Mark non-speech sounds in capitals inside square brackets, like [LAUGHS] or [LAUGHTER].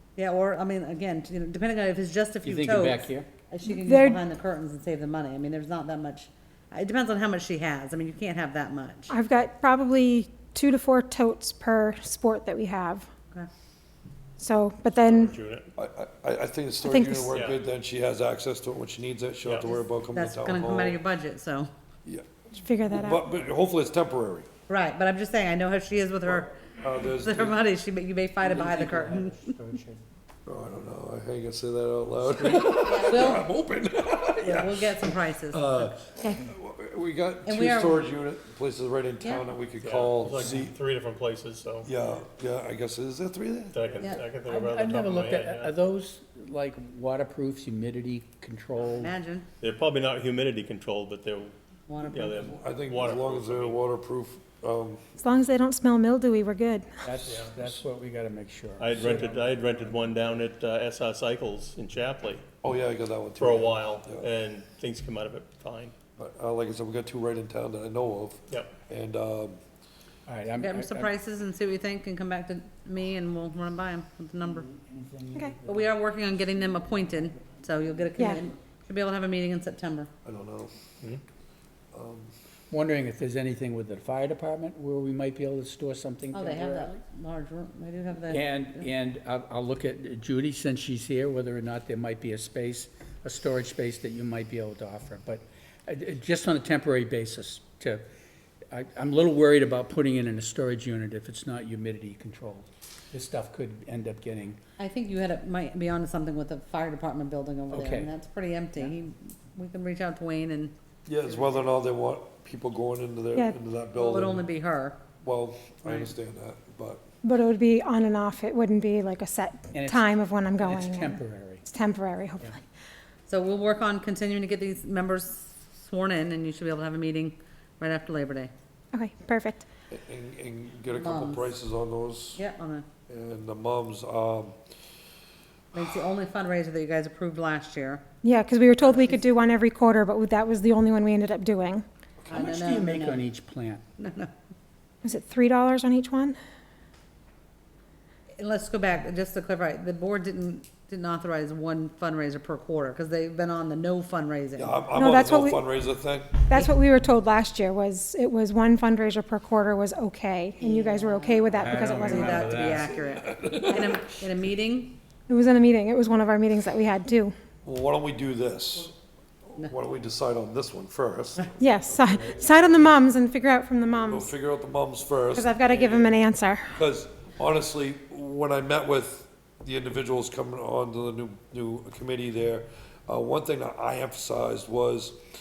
Yeah, or, I mean, again, you know, depending on if it's just a few You totes. thinking back here? uh, She can There- get behind the curtains and save the money. I mean, there's not that much, uh, it depends on how much she has. I mean, you can't have that much. I've got probably two to four totes per sport that we have. Okay. So, but then, Unit. I, I, I think the think storage unit this- work Yeah. good, then she has access to it when she needs it, she'll have to Yeah. worry about coming to That's town gonna come out of hall. your budget, so. Yeah. figure that out. But, but hopefully it's temporary. Right, but I'm just saying, I know how she is with her, Uh, there's, with her I money. She, may- you may find it behind the curtain. [LAUGHS] don't know, oh, I ain't gonna say that out loud. We'll, I'm open. yeah, we'll get some prices. [LAUGHS] Uh, We got And we two are- storage unit places right in town Yeah. that we could Yeah, call, it's see, like three different places, so yeah, yeah, I guess, is there three there? that I can, Yeah. I can think I've I've about off the top never of my looked head, at, are yeah. those like waterproof, humidity control? Imagine, They're probably not humidity controlled, but they're, you wanna, know, they're. I think as long as they're waterproof, um, As long as they don't smell mildewy, we're good. That's, that's what we gotta make sure. I had rented, I had rented one down at uh, SR Cycles in Chapley oh yeah, I got that one too. for a while, Yeah. and things come out of it fine. But, uh, like I said, we got two right in town that I know of. Yep. And, um, All right, I'm, get I- them some I- prices and see what you think and come back to me and we'll run by them with the number. Mm, Mm-hmm. Okay. But we are working on getting them appointed, so you'll get a Yeah. committee. Should be able to have a meeting in September. I don't know. wondering if there's anything with the fire department where we might be able to store something Oh, they have that temporarily? large room. They do have that. And, and I'll, I'll look at Judy, since she's here, whether or not there might be a space, a storage space that you might be able to offer, but uh, uh, just on a temporary basis to, I, I'm a little worried about putting it in a storage unit if it's not humidity controlled. This stuff could end up getting, I think you had, a- might be onto something with the fire department building over there, Okay. and that's pretty empty. He- We can reach out to Wayne and Yeah, it's whether or not they want people going into their, Yeah. into that it would only building. be her. Well, I Right. understand that, but But it would be on and off. It wouldn't be like a And set it's- time of when I'm going. it's and- temporary. It's temporary, hopefully. So we'll work on continuing to get these members sworn in, and you should be able to have a meeting right after Labor Day. Okay, perfect. and, and get a couple Mums. prices on those. Yeah, on And the mums, um, the, it's the only fundraiser that you guys approved last year. Yeah, because we were told we could do one every quarter, but that was the only one we ended up doing. how I much do don't you know, make no. on each plant? Was it three dollars on each one? And let's go back, just to clarify, the board didn't, didn't authorize one fundraiser per quarter, because they've been on the no yeah, fundraising. I'm, I'm No, on the that's what whole we- fundraiser thing. That's what we were told last year, was, it was one fundraiser per quarter was okay, and you guys were okay with that I because it don't wasn't Need that. that to be accurate. In a, in a meeting, It was in a meeting, it was one of our meetings that we had too. Well, why don't we do this? Why don't we decide on this one first? Yes, si- side on the mums and figure out from the We'll mums, figure out the mums first. because I've got to give them an answer. Because honestly, when I met with the individuals coming on to the new, new committee there, uh, one thing that I emphasized was,